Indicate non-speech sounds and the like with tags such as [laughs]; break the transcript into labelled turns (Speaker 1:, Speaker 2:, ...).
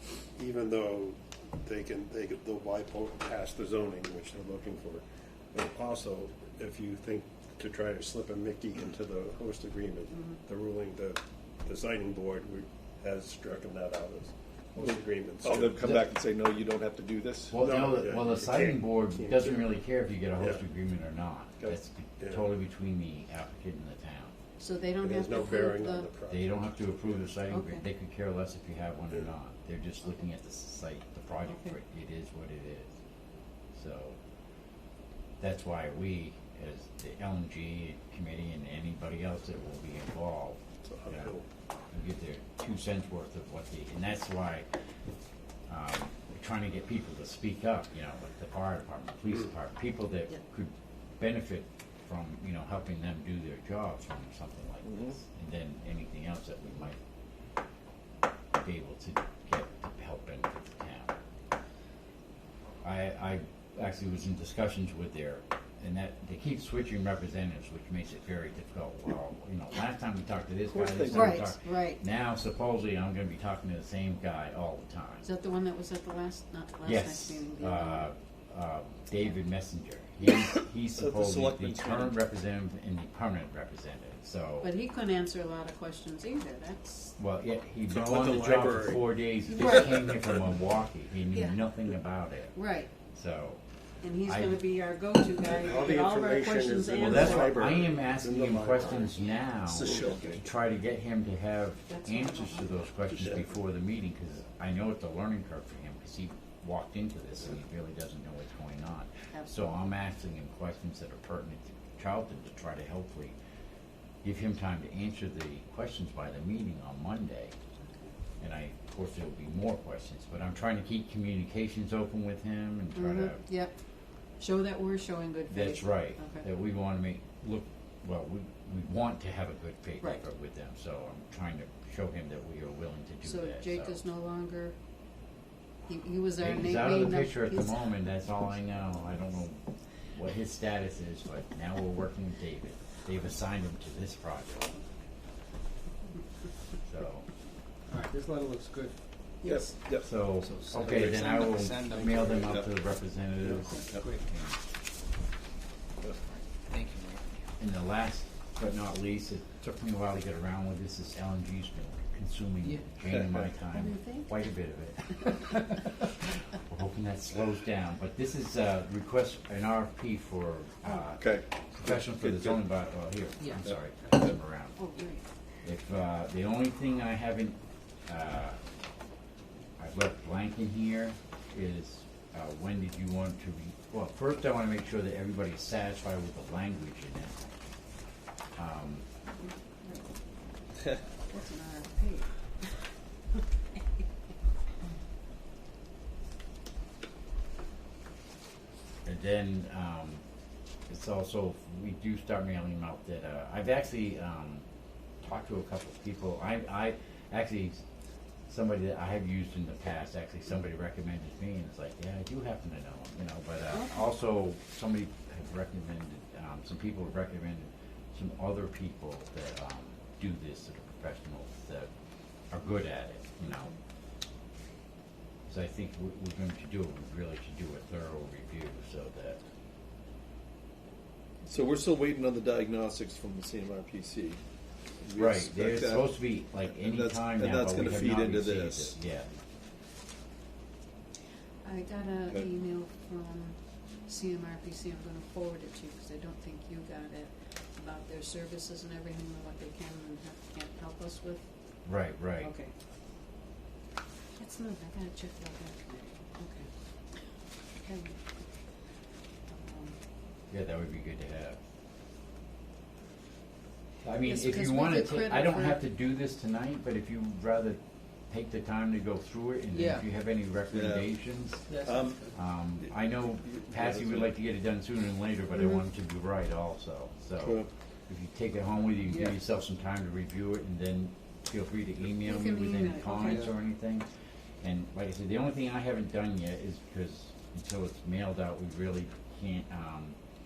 Speaker 1: even though they can, they could, they'll bypass the zoning, which they're looking for. But also, if you think to try to slip a Mickey into the host agreement,
Speaker 2: Mm-hmm.
Speaker 1: the ruling, the, the signing board we- has stricken that out as host agreement.
Speaker 3: Oh,
Speaker 1: So-
Speaker 3: they'll come back and say, no, you don't have to do this?
Speaker 4: Well,
Speaker 1: No,
Speaker 4: no,
Speaker 1: yeah,
Speaker 4: well, the
Speaker 1: you
Speaker 4: siding
Speaker 1: can't-
Speaker 4: board
Speaker 1: can't
Speaker 4: doesn't
Speaker 1: do it.
Speaker 4: really care if you get a host
Speaker 1: Yeah.
Speaker 4: agreement or not.
Speaker 1: That's-
Speaker 4: That's
Speaker 1: yeah.
Speaker 4: totally between the applicant and the town.
Speaker 2: So they don't have
Speaker 1: There's
Speaker 2: to
Speaker 1: no
Speaker 2: approve
Speaker 1: bearing on
Speaker 2: the,
Speaker 1: the project.
Speaker 4: They don't have to approve the siding
Speaker 2: Okay.
Speaker 4: agreement. They could care less if you have one or
Speaker 1: Yeah.
Speaker 4: not. They're just looking at the site, the project for it.
Speaker 2: Okay.
Speaker 4: It is what it is. So that's why we, as the LNG committee and anybody else that will be involved,
Speaker 1: So,
Speaker 4: you know,
Speaker 1: uphill.
Speaker 4: will get their two cents worth of what they, and that's why um, we're trying to get people to speak up, you know, like the fire department, the police department, people that
Speaker 2: Yeah.
Speaker 4: could benefit from, you know, helping them do their jobs from something like
Speaker 2: Mm-hmm.
Speaker 3: Mhm.
Speaker 4: this. And then anything else that we might be able to get to help benefit the town. I, I actually was in discussions with their, and that, they keep switching representatives, which makes it very difficult. Well, you know, last time we talked to this
Speaker 3: Of
Speaker 4: guy,
Speaker 3: course
Speaker 4: this
Speaker 3: they
Speaker 4: time we
Speaker 2: do. Right,
Speaker 4: talked.
Speaker 2: right.
Speaker 4: Now supposedly I'm gonna be talking to the same guy all the time.
Speaker 2: is that the one that was at the last, not the last next
Speaker 4: Yes,
Speaker 2: meeting? the other
Speaker 4: uh,
Speaker 2: one?
Speaker 4: uh, David Messenger. He's, he's
Speaker 3: At the
Speaker 4: supposedly
Speaker 3: selectmen's
Speaker 4: the current
Speaker 3: meeting.
Speaker 4: representative and the permanent representative, so.
Speaker 2: But he couldn't answer a lot of questions either, that's,
Speaker 4: Well, yeah, he'd been
Speaker 1: It's about
Speaker 4: on
Speaker 1: the
Speaker 4: the job for
Speaker 1: library.
Speaker 4: four
Speaker 2: [laughs]
Speaker 4: days, he
Speaker 2: Right.
Speaker 4: just came here from Milwaukee, he knew
Speaker 2: Yeah.
Speaker 4: nothing about it,
Speaker 2: right,
Speaker 4: so.
Speaker 2: and he's
Speaker 4: I-
Speaker 2: gonna be our go-to guy,
Speaker 1: All the
Speaker 2: get all of our
Speaker 1: information
Speaker 2: questions
Speaker 1: is in the
Speaker 4: Well, that's
Speaker 2: answered.
Speaker 4: why I
Speaker 1: library.
Speaker 4: am
Speaker 1: In
Speaker 4: asking
Speaker 1: the
Speaker 4: him
Speaker 1: library.
Speaker 4: questions now
Speaker 3: It's a
Speaker 4: to
Speaker 3: shill
Speaker 4: try to get him to have
Speaker 2: That's what I
Speaker 4: answers to
Speaker 2: want.
Speaker 4: those questions
Speaker 1: Yeah.
Speaker 4: before the meeting, because I know it's a learning curve for him, because he walked into this and he really doesn't know what's going on. So
Speaker 2: Absolutely.
Speaker 4: I'm asking him questions that are pertinent to childhood to try to hopefully give him time to answer the questions by the meeting on Monday. And I, of course, there'll be more questions, but I'm trying to keep communications open with him and try
Speaker 2: Mhm,
Speaker 4: to
Speaker 2: Yep, show that we're showing good faith.
Speaker 4: that's right.
Speaker 2: Okay,
Speaker 4: That we want to make, look, well, we, we want to have a good faith
Speaker 2: Right.
Speaker 4: effort with them, so I'm trying to show him that we are willing to do
Speaker 2: so
Speaker 4: that.
Speaker 2: Jake is no longer, he, he was our name.
Speaker 4: He's out of the picture at the moment, that's all I know. I don't know what his status is, but now we're working with David. They've assigned him to this project. So,
Speaker 5: Alright, this letter looks good.
Speaker 3: Yes, yes.
Speaker 4: so,
Speaker 5: So send
Speaker 4: okay,
Speaker 5: them-
Speaker 4: then I will
Speaker 5: send them-
Speaker 4: mail them
Speaker 3: Yep.
Speaker 4: out to the representatives.
Speaker 3: Yep.
Speaker 5: Great.
Speaker 4: And-
Speaker 5: Thank you, Mike.
Speaker 4: And the last but not least, it took me a while to get around with this, is LNG's been consuming
Speaker 5: Yeah.
Speaker 4: Jane
Speaker 2: [laughs]
Speaker 4: and my
Speaker 2: What do
Speaker 4: time,
Speaker 2: you think?
Speaker 4: quite a bit of it.
Speaker 2: [laughs]
Speaker 4: [laughs] We're hoping that slows down, but this is a request, an RFP for, uh,
Speaker 3: Okay,
Speaker 4: professional for the
Speaker 3: Good, good.
Speaker 4: zoning bylaw, oh, here,
Speaker 5: Yeah.
Speaker 4: I'm sorry, pass them around.
Speaker 2: Oh,
Speaker 1: [laughs]
Speaker 2: great.
Speaker 4: If, uh, the only thing I haven't, uh, I've left blank in here is, uh, when did you want to be, well, first I wanna make sure that everybody's satisfied with the language in it. Um,
Speaker 2: That's an RFP.
Speaker 4: And then um, it's also we do start mailing them out that uh, I've actually um, talked to a couple of people. I I actually somebody that I have used in the past actually somebody recommended me and it's like yeah I do happen to know him you know but
Speaker 2: Okay.
Speaker 4: uh, also somebody had recommended um, some people have recommended some other people that um, do this that are professionals that are good at it you know. So I think what we're going to do, we really should do a thorough review so that,
Speaker 3: so we're still waiting on the diagnostics from the CMRPC. We
Speaker 4: right,
Speaker 3: expect
Speaker 4: there's
Speaker 3: that.
Speaker 4: supposed to be like
Speaker 3: uh, And
Speaker 4: any
Speaker 3: that's-
Speaker 4: time
Speaker 3: and
Speaker 4: now,
Speaker 3: that's
Speaker 4: but we
Speaker 3: gonna
Speaker 4: have
Speaker 3: feed
Speaker 4: not
Speaker 3: into
Speaker 4: received
Speaker 3: this.
Speaker 4: it, yeah.
Speaker 2: I got an
Speaker 3: Okay.
Speaker 2: email from CMRPC, I'm gonna forward it to you, because I don't think you got it, about their services and everything, and what they can and ha- can't help us with.
Speaker 4: Right, right.
Speaker 2: Okay. That's not, I gotta check that out, okay. Okay. Um,
Speaker 4: Yeah, that would be good to have. I mean,
Speaker 2: Yes,
Speaker 4: if
Speaker 2: because
Speaker 4: you
Speaker 2: we
Speaker 4: wanna,
Speaker 2: could
Speaker 4: ta-
Speaker 2: credit
Speaker 4: I don't
Speaker 2: for-
Speaker 4: have to do this tonight, but if you'd rather take the time to go through it and then
Speaker 5: Yeah.
Speaker 4: if you have any recommendations,
Speaker 3: Um,
Speaker 4: um, I know Patsy would like to get it done sooner than later, but I
Speaker 2: Mhm.
Speaker 4: want it to be right also, so.
Speaker 3: Cool.
Speaker 4: If you take it home with you, you
Speaker 5: Yeah.
Speaker 4: give yourself some time to review it, and then feel free to email
Speaker 2: You
Speaker 4: me
Speaker 2: can
Speaker 4: with
Speaker 2: email
Speaker 4: any
Speaker 2: it, okay.
Speaker 4: comments or anything. And like I said, the only thing I haven't done yet is because until it's mailed out, we really can't, um,